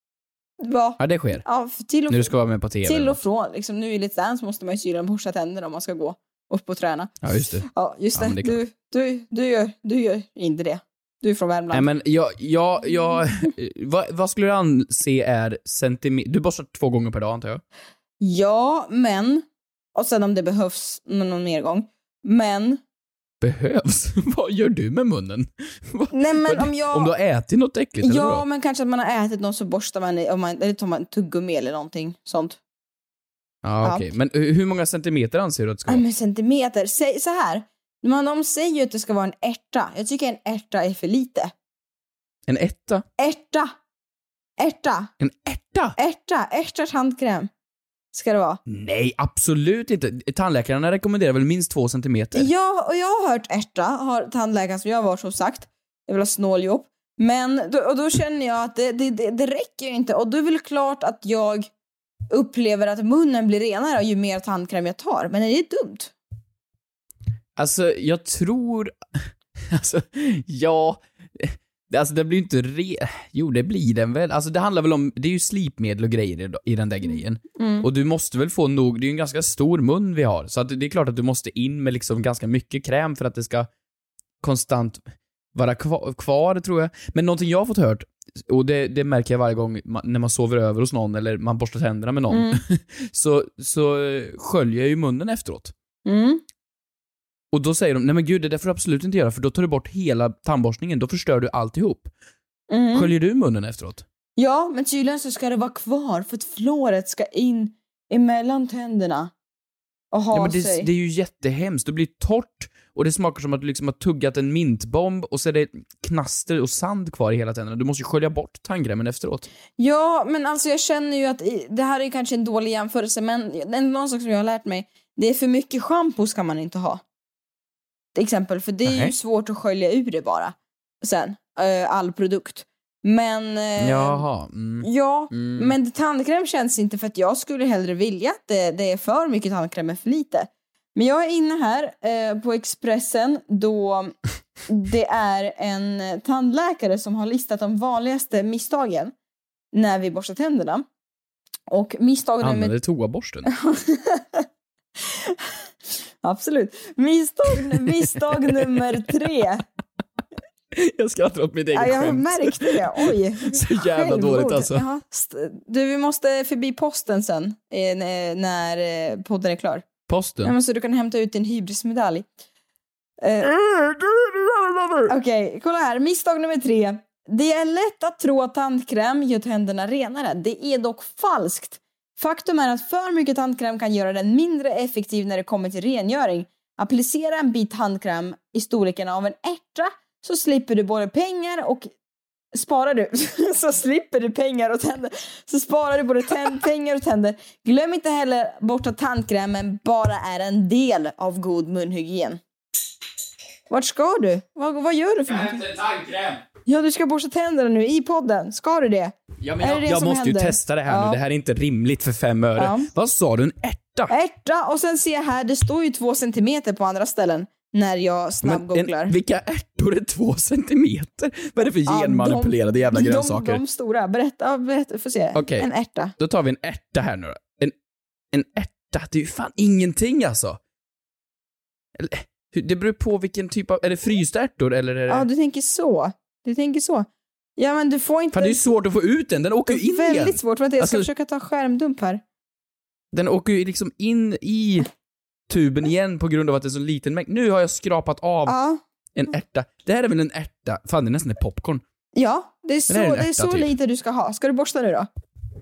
Ja, Ja, det sker. ja till och, När du ska vara med på TV. till och från. Liksom, nu i Let's Dance måste man ju tydligen borsta tänderna om man ska gå upp och träna. Ja, just det. Ja, just Ja, det. men det du, du, du, gör, du gör inte det. Du är från Värmland. Nej men jag, jag, jag vad, vad skulle du anse är centimeter... Du borstar två gånger per dag antar jag? Ja, men... Och sen om det behövs nå- någon mer gång. Men... Behövs? vad gör du med munnen? Nej men om jag... Om du har ätit något äckligt Ja, men kanske att man har ätit något så borstar man, om man eller tar man tuggummi eller någonting sånt. Ja, Ja. okej. Men eh, hur många centimeter anser du att det ska Ja, vara? men centimeter. Säg så här. Man, de säger ju att det ska vara en ärta. Jag tycker en ärta är för lite. En etta? Ärta! Ärta! En ärta? Ärta! Ärta tandkräm. Ska det vara. Nej, absolut inte. Tandläkarna rekommenderar väl minst två centimeter? Ja, och jag har hört ärta, har tandläkaren som jag var som sagt. Jag vill ha snåljobb. Men då, och då känner jag att det, det, det, det räcker ju inte och då är väl klart att jag upplever att munnen blir renare ju mer tandkräm jag tar. Men är det dumt? Alltså, jag tror... Alltså, ja... Alltså det blir ju inte re... Jo, det blir den väl. Alltså det handlar väl om... Det är ju slipmedel och grejer i- i den där grejen. Mm. Och du måste väl få nog... Det är ju en ganska stor mun vi har. Så att det är klart att du måste in med liksom ganska mycket kräm för att det ska konstant vara kvar, kvar tror jag. Men någonting jag har fått hört, och det, det märker jag varje gång man, när man sover över hos någon eller man borstar tänderna med någon, Mm. så, så eh, sköljer jag ju munnen efteråt. Mm. Och då säger de, nej men gud det där får du absolut inte göra för då tar du bort hela tandborstningen, då förstör du alltihop. Mm. Sköljer du munnen efteråt? Ja, men tydligen så ska det vara kvar för att fluoret ska in emellan tänderna och ha Ja, men det, sig. det är ju jättehemskt, det blir torrt och det smakar som att du liksom har tuggat en mintbomb och så är det knaster och sand kvar i hela tänderna. Du måste ju skölja bort tandkrämen efteråt. Ja, men alltså jag känner ju att det här är kanske en dålig jämförelse, men en någon sak som jag har lärt mig, det är för mycket schampo ska man inte ha. Till exempel, för det är ju Nej. svårt att skölja ur det bara. Sen, eh, all produkt. Men... eh, Jaha. Mm. Ja, Mm. men tandkräm känns inte för att jag skulle hellre vilja att det, det är för mycket tandkräm än för lite. Men jag är inne här eh, på Expressen då det är en tandläkare som har listat de vanligaste misstagen när vi borstar tänderna. Och misstag nummer... Använder toaborsten. Absolut. Misstag, misstag nummer tre. Jag skrattar åt mitt eget Ja, jag skämt. märkte det. Oj. Så jävla Självmord. dåligt alltså. Jaha. Du, vi måste förbi posten sen eh, när- när eh, podden är klar. Posten. Ja, men så du kan hämta ut din hybrismedalj. Eh, Okej, kolla här. Misstag nummer tre. Det är lätt att tro att tandkräm gör tänderna renare. Det är dock falskt. Faktum är att för mycket tandkräm kan göra den mindre effektiv när det kommer till rengöring. Applicera en bit tandkräm i storleken av en ärta så slipper du både pengar och sparar du så slipper du pengar och tänder. Så sparar du både tänd, pengar och tänder. Glöm inte heller bort att tandkrämen bara är en del av god munhygien. Vart ska du? Vad, vad gör du för någonting? tandkräm! Ja, du ska borsta tänderna nu i podden. Ska du det? Ja, men Är jag, det det jag som måste ju händer? testa det här Ja. nu. Det här är inte rimligt för fem öre. Ja. Vad sa du? En ärta? Ärta och sen ser jag här, det står ju två centimeter på andra ställen när jag snabbgooglar. en, vilka ärtor är två centimeter? Vad är det för Ja, genmanipulerade jävla de, grönsaker? De, de stora. Berätta, berätta får se. Okej. En ärta. Då tar vi en ärta här nu då. En, en ärta, det är ju fan ingenting alltså. Eller, det beror på vilken typ av, är det frysta ärtor eller är det... Ja, du tänker så. Du tänker så. Ja, men du får inte... Fan det är ju svårt att få ut den, den åker ju in Väldigt igen. svårt. Vänta, jag ska Alltså- försöka ta skärmdump här. Den åker ju liksom in i tuben igen på grund av att det är så liten mängd. Nu har jag skrapat av Ja, en ärta. Det här är väl en ärta? Fan det är nästan en popcorn. ja det är så, det är det är så typ. lite du ska ha. Ska du borsta nu då?